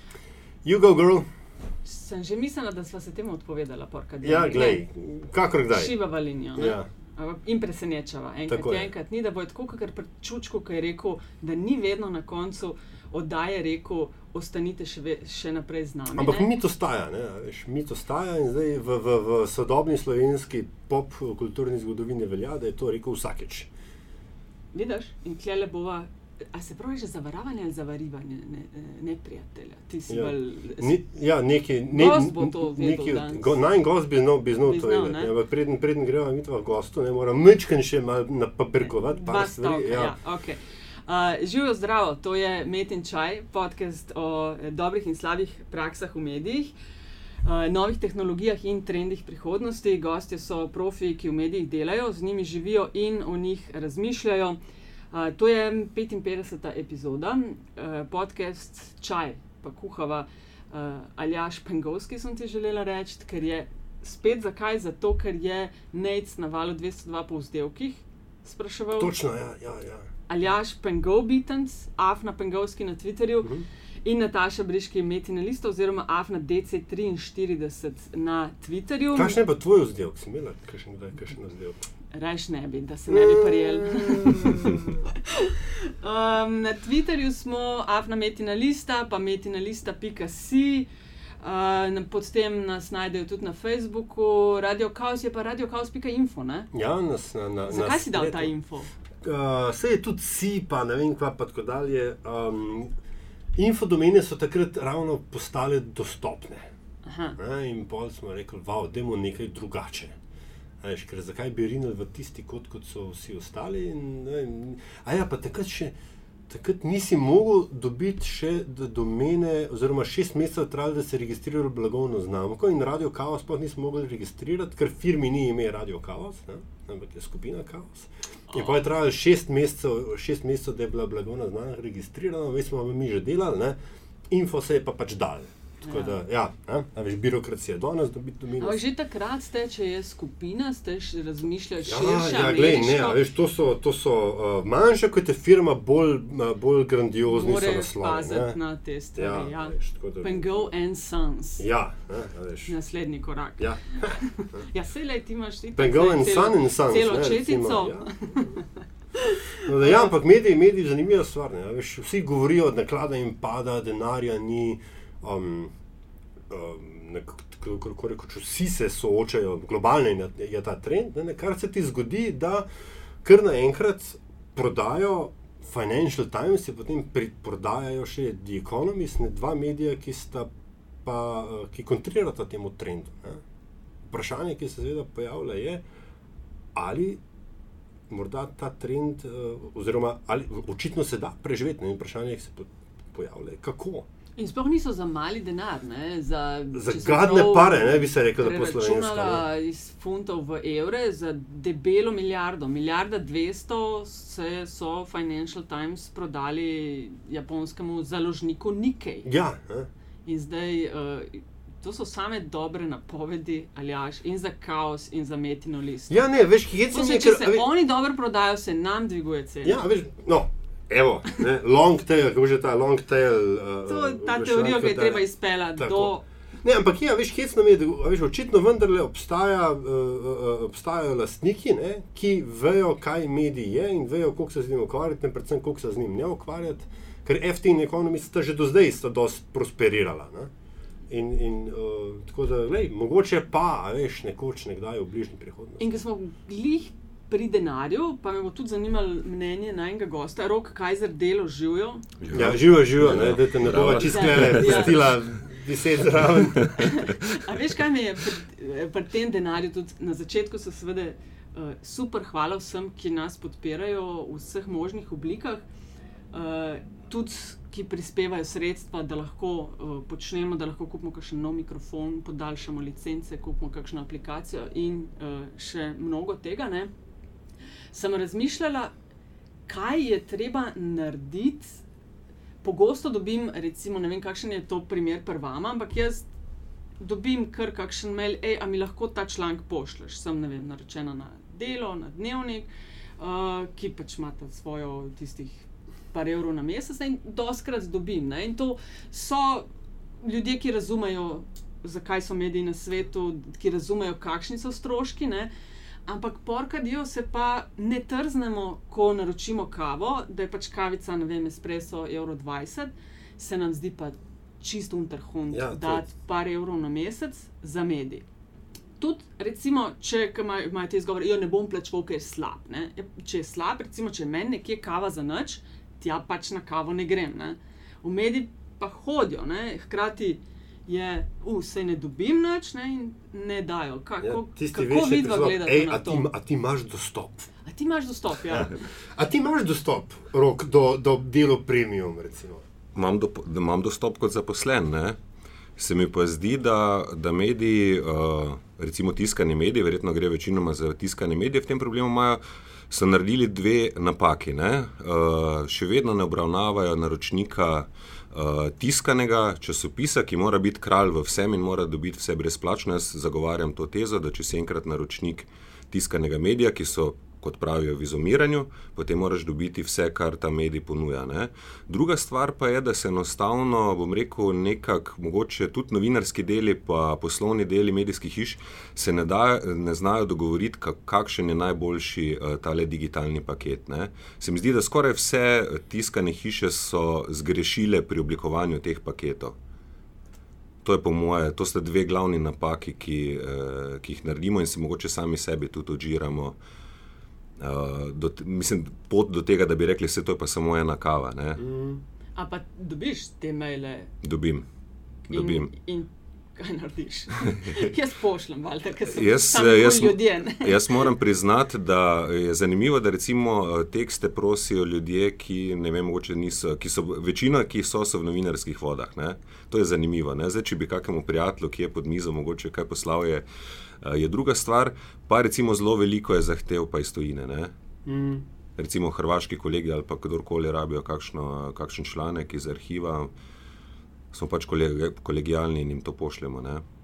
You go, girl. Sem že mislila, da sva se temu odpovedala, porka. Ja, glej, kakor kdaj. Šivava linijo. ne? Ja. In presenečava. Enkrat Tako je, je. enkrat ni, da bo tako, kot pri Čučku, ki je rekel, da ni vedno na koncu oddaje rekel, ostanite še, ve, še naprej z nami. Ampak mit ostaja, ne, a veš, mit ostaja in zdaj v, v, v sodobni slovenski pop kulturni zgodovini velja, da je to rekel vsakeč. Vidiš, in klele bova. A se pravi že zavaravanje ali zavarivanje, ne, ne prijatelja? Ti si Ja. bolj. Ni, ja, neki, ne, Gost bo to vedel go, naj gost bi znal, bi znal to vedeti. Ampak preden, preden greva mi v gostu, ne moram mečken še malo napapirkovati. Dva stavka. Ja. Ja, okay. uh, živijo zdravo, to je Metin Čaj, podcast o eh, dobrih in slabih praksah v medijih. Uh, novih tehnologijah in trendih prihodnosti. Gostje so profi, ki v medijih delajo, z njimi živijo in o njih razmišljajo. Uh, to je 55. epizoda, uh, podcast Čaj, pa kuhava uh, Aljaš Pengovski, sem ti želela reči, ker je spet zakaj? Zato, ker je Nec na valu 202 po vzdevkih spraševal. Točno, ja. ja, ja. Aljaš Pengov Beatens, Afna Pengovski na Twitterju Mhm. in Nataša Briški Metina Lista oziroma Afna DC43 na Twitterju. Kakšen je pa tvoj vzdelek? Si imela kakšen, kdaj, kakšen vzdelek? Rajš ne bi, da se ne bi prijel. um, na Twitterju smo Afna Metina Lista, pa Metina Lista.si. Uh, potem nas najdejo tudi na Facebooku, Radio Chaos je pa radiochaos.info. ne? Ja, nas, na, na, Zakaj na si dal ta info? Uh, Vse je tudi si, pa ne vem, kva pa tako dalje. Um, infodomene so takrat ravno postale dostopne. Aha. Ne, in pol smo rekli, wow, dajmo nekaj drugače. Veš, ker zakaj bi rinili v tisti kot, kot so vsi ostali? In, vem, a ja, pa takrat še. Takrat nisi mogel dobiti še d- domene, oziroma šest mesecev trajalo, da se registrirajo blagovno znamko in Radio Chaos sploh nisi mogel registrirati, ker firmi ni ime Radio Chaos, ne, ampak je skupina Chaos. In pa je trajalo šest mesecev, šest mesecev, da je bila blagovna znamka registrirana, mi smo mi že delali, ne, info se je pa pač dal. Tako Ja. da, ja, ne, a veš, birokracija danes dobiti domino. Ampak že takrat ste, če je skupina, ste razmišljali Ja, širše. ja, glej, ne, a veš, to so, to so uh, manjša kot je firma, bolj, uh, bolj grandiozni so Morajo naslovi. paziti na te stvari. Ja, Ja, veš, da- Pengo and Sons. Ja, ne, a veš. Naslednji korak. Ja. Ja, se le ti imaš ti Pengo and Sun and Sons. celo ne, četico. ja. No, da, ja, ampak mediji, mediji zanimiva stvar. Ne, a veš, vsi govorijo, da naklada jim pada, denarja ni. Um, um, kako rekoč, vsi se soočajo, globalno je, je ta trend, ne, ne, kar se ti zgodi, da kar naenkrat prodajo Financial Times, in potem prodajajo še The Economist, ne, dva medija, ki pa, eh, ki kontrirata temu trendu. Ne. Vprašanje, ki se seveda pojavlja, je, ali morda ta trend, uh, oziroma ali očitno se da preživeti, ne, vprašanje, ki se po, pojavlja, je kako. In sploh niso za mali denar, ne? za, Za če gadne pare, ne bi se rekel, da po slovensko. preračunala iz funtov v evre za debelo milijardo. Milijarda dvesto se so Financial Times prodali japonskemu založniku Nikkei. Ja, ne. In zdaj, uh, to so same dobre napovedi, aljaš, in za kaos, in za metino list. ja, ne, veš, kje To se se, je, če se ve- oni dobro prodajo, se nam dviguje cena. Ja, veš, no, evo, ne, long tail, kako že ta long tail. Uh, to je ta teorija, ki je treba izpeljati do. Ne, ampak ja, veš, hecno je, da veš, očitno vendarle obstaja, uh, uh, obstajajo lastniki, ne, ki vejo, kaj medij je in vejo, koliko se z njim ukvarjati, in predvsem, koliko se z njim ne ukvarjati. Ker FT in Economist sta že do zdaj sta dosti prosperirala. Ne. In, in uh, tako da, lej, mogoče pa, veš, nekoč, nekdaj v bližnji prihodnosti. In ko smo glih pri denarju, pa me bo tudi zanimalo mnenje najnega gosta, Rok Kajzer delo živijo. Ja, živo, ne, Ja, da te ne bova čisto Ja. pustila deset zraven. A veš, kaj me je pri, pri tem denarju tudi na začetku so seveda uh, super hvala vsem, ki nas podpirajo v vseh možnih oblikah, uh, tudi ki prispevajo sredstva, da lahko uh, počnemo, da lahko kupimo kakšen nov mikrofon, podaljšamo licence, kupimo kakšno aplikacijo in uh, še mnogo tega. Ne? Sem razmišljala, kaj je treba narediti. Pogosto dobim, recimo, ne vem, kakšen je to primer pri vama, ampak jaz dobim kar kakšen mail, hej, a mi lahko ta članek pošlješ. Sem ne vem, naročena na delo, na dnevnik, uh, ki pač imate svojo tistih par evrov na mesec ne, in doskrat dobim. Ne, in to so ljudje, ki razumejo, zakaj so mediji na svetu, ki razumejo, kakšni so stroški. Ne, Ampak porkadijo se pa ne trznemo, ko naročimo kavo, da je pač kavica, ne vem, espresso, evro 20, se nam zdi pa čisto unterhund, Ja, ja, to- da par evrov na mesec za medij. Tudi, recimo, če imajo imajo te izgovore, da ne bom plačal, ker je slab. Ne? Ja, Če je slab, recimo, če meni nekje kava za noč, tja pač na kavo ne grem. Ne? V mediji pa hodijo, ne? hkrati je, vse ne dobim nič ne? in ne dajo. Kako, Ja, ja, tisti kako večji vidva gledate "Ej, na a ti, to? a ti imaš dostop. A ti imaš dostop, ja. A ti imaš dostop, rok, do, do delo premium, recimo. imam, do, imam dostop kot zaposlen. Ne? Se mi pa zdi, da, da mediji, uh, recimo tiskani mediji, verjetno gre večinoma za tiskane medije, v tem problemu imajo, so naredili dve napaki. ne. Uh, še vedno ne obravnavajo naročnika uh, tiskanega časopisa, ki mora biti kralj v vsem in mora dobiti vse brezplačno. Jaz zagovarjam to tezo, da če si enkrat naročnik tiskanega medija, ki so kot pravijo, v izumiranju, potem moraš dobiti vse, kar ta medij ponuja. Ne? Druga stvar pa je, da se enostavno, bom rekel, nekako, mogoče tudi novinarski deli, pa poslovni deli medijskih hiš, se ne, da, ne znajo dogovoriti, kak, kakšen je najboljši uh, tale digitalni paket. Ne? Se mi zdi, da skoraj vse tiskane hiše so zgrešile pri oblikovanju teh paketov. To je po moje, to sta dve glavni napaki, ki, eh, ki jih naredimo in se mogoče sami sebi tudi odžiramo. Uh, do, mislim, pot do tega, da bi rekli, vse to je pa samo ena kava. Ne? A pa dobiš te maile Dobim. Dobim. in, in kaj narediš? jaz pošljem, valjda, ker sem Jaz, jaz, ljudje. ne. jaz moram priznati, da je zanimivo, da recimo eh, tekste prosijo ljudje, ki ne vem, mogoče niso, ki so večina, ki so, so v novinarskih vodah. Ne? To je zanimivo. Ne? Zdaj, če bi kakemu prijatelju, ki je pod mizo, mogoče kaj poslal, je, eh, je druga stvar. Pa recimo zelo veliko je zahtev pa iz tujine. Ne? Mm. recimo hrvaški kolegi ali pa kdorkoli rabijo kakšno, kakšen članek iz arhiva, smo pač kolegi, kolegijalni in jim to pošljemo. Ne?